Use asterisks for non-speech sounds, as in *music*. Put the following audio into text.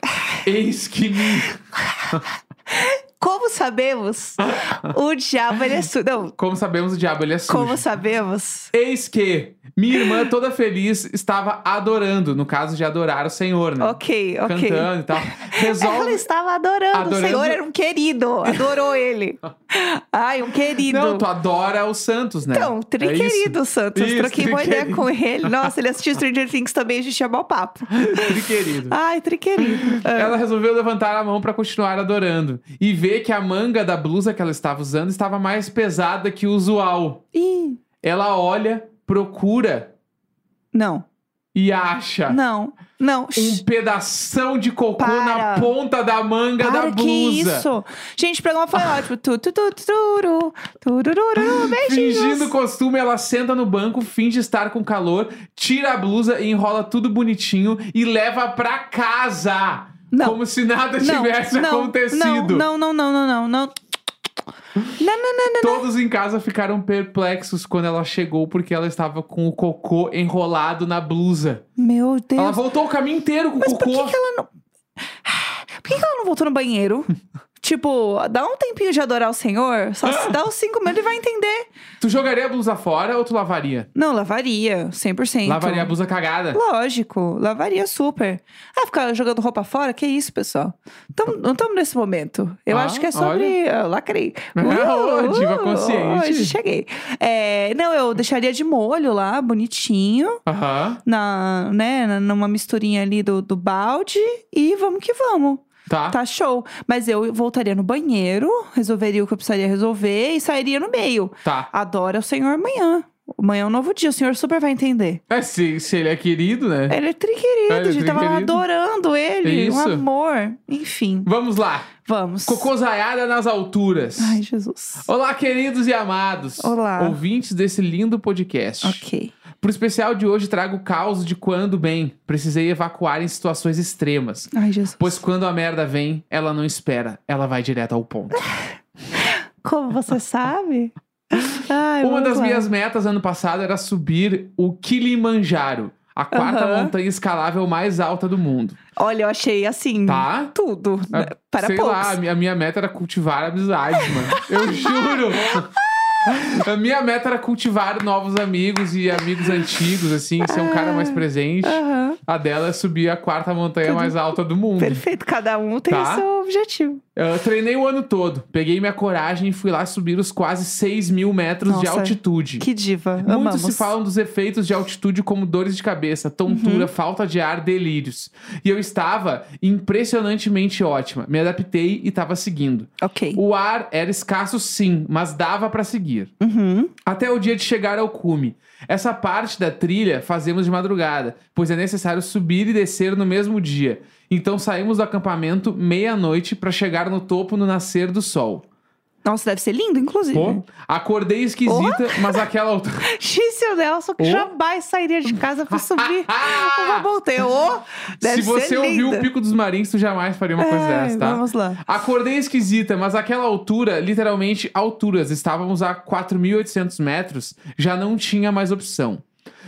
Eis que me... Como sabemos, o diabo ele é sujo. Não, Como sabemos, o diabo, ele é sujo. como sabemos. Eis que minha irmã, toda feliz, estava adorando, no caso de adorar o Senhor, né? Ok, ok. Cantando e tal. Ela é Resolve... estava adorando. O Adorando- Senhor era um querido. Adorou ele. Ai, um querido. Não, tu adora os santos, né? Então, tri É isso. querido, Santos. Isso, Troquei uma ideia triquerido. com ele. Nossa, ele assistiu Stranger Things também, a gente tinha mau papo. Tri é querido. Ai, tri *laughs* querido. Ah, Hum. Ela resolveu levantar a mão pra continuar adorando e ver que a manga da blusa que ela estava usando estava mais pesada que o usual. Ih, Ela olha, procura não, e acha. não, não. Ah. um Shh, pedação de cocô Para. na ponta da manga da Para, blusa. que isso? Gente, o programa foi ótimo. Tu, tu, tu, tururu, turururu, beijinhos. Fingindo costume, ela senta no banco, finge estar com calor, tira a blusa e enrola tudo bonitinho e leva pra casa. Não. Como se nada não, *laughs* tivesse não, acontecido. Não, não, não, não, não, não. Não, não, não, não. Todos em casa ficaram perplexos quando ela chegou, porque ela estava com o cocô enrolado na blusa. Meu Deus. Ela voltou o caminho inteiro com Mas o por cocô. que, que ela não. Por que, que ela não voltou no banheiro? *laughs* tipo, dá um tempinho de adorar o Senhor, só *gasps* se dá os cinco minutos e vai entender. Tu jogaria a blusa fora ou tu lavaria? Não, lavaria, 100%. Lavaria a blusa cagada. Lógico, lavaria super. Ah, ficar jogando roupa fora? Que isso, pessoal? Tamo, não estamos nesse momento. Eu Ah, acho que é sobre. ah, *laughs* lacrei. Ô, diva consciente. Hoje cheguei. É, não, eu deixaria de molho lá, bonitinho. Aham. Na, né, na- numa misturinha ali do, do balde. E vamos que vamos. Tá. Tá show. Mas eu voltaria no banheiro, resolveria o que eu precisaria resolver e sairia no meio. Tá. Adora o senhor amanhã. Amanhã é um novo dia, o senhor super vai entender. É, se, se ele é querido, né? Ele é triquerido, É, ele é a gente tava lá triquerido. É adorando ele, um Isso. amor. Enfim, Vamos lá. vamos. Cocôzaiada nas alturas. Ai, Jesus. Olá, queridos e amados. Olá. Ouvintes desse lindo podcast. Ok. Pro especial de hoje trago o caos de quando bem precisei evacuar em situações extremas. Ai, Jesus. Pois quando a merda vem, ela não espera, ela vai direto ao ponto. Como você sabe? Ai, Uma vamos das lá. minhas metas ano passado era subir o Kilimanjaro, a quarta Aham. montanha escalável mais alta do mundo. Olha, eu achei assim. Tá? Tudo. né? Ah, Para Sei poucos. lá, a minha, a minha meta era cultivar amizades, mano. *laughs* Eu juro. A minha meta era cultivar novos amigos e amigos antigos, assim, ser um cara mais presente. Aham. A dela é subir a quarta montanha mais alta do mundo. Perfeito, cada um tem o Tá. seu objetivo. Eu treinei o ano todo, peguei minha coragem e fui lá subir os quase 6 mil metros de Nossa, altitude. Que diva. Muitos Amamos. se falam dos efeitos de altitude como dores de cabeça, tontura, Uhum. falta de ar, delírios. E eu estava impressionantemente ótima. Me adaptei e estava seguindo. Ok. O ar era escasso, sim, mas dava para seguir. Uhum. Até o dia de chegar ao cume. Essa parte da trilha fazemos de madrugada, pois é necessário subir e descer no mesmo dia. Então saímos do acampamento meia-noite para chegar no topo no nascer do sol. Nossa, deve ser lindo, inclusive. *laughs* Pô, acordei esquisita, mas aquela altura. Xício Nelson, que Oh. jamais sairia de casa pra *laughs* subir Ah! uma montanha. Oh, *laughs* deve Se você ser ouviu linda. É, o Pico dos Marins, tu jamais faria uma coisa Ai, dessa, tá? Vamos lá. Acordei é esquisita, mas aquela altura, literalmente alturas, estávamos a 4.800 metros, já não tinha mais opção.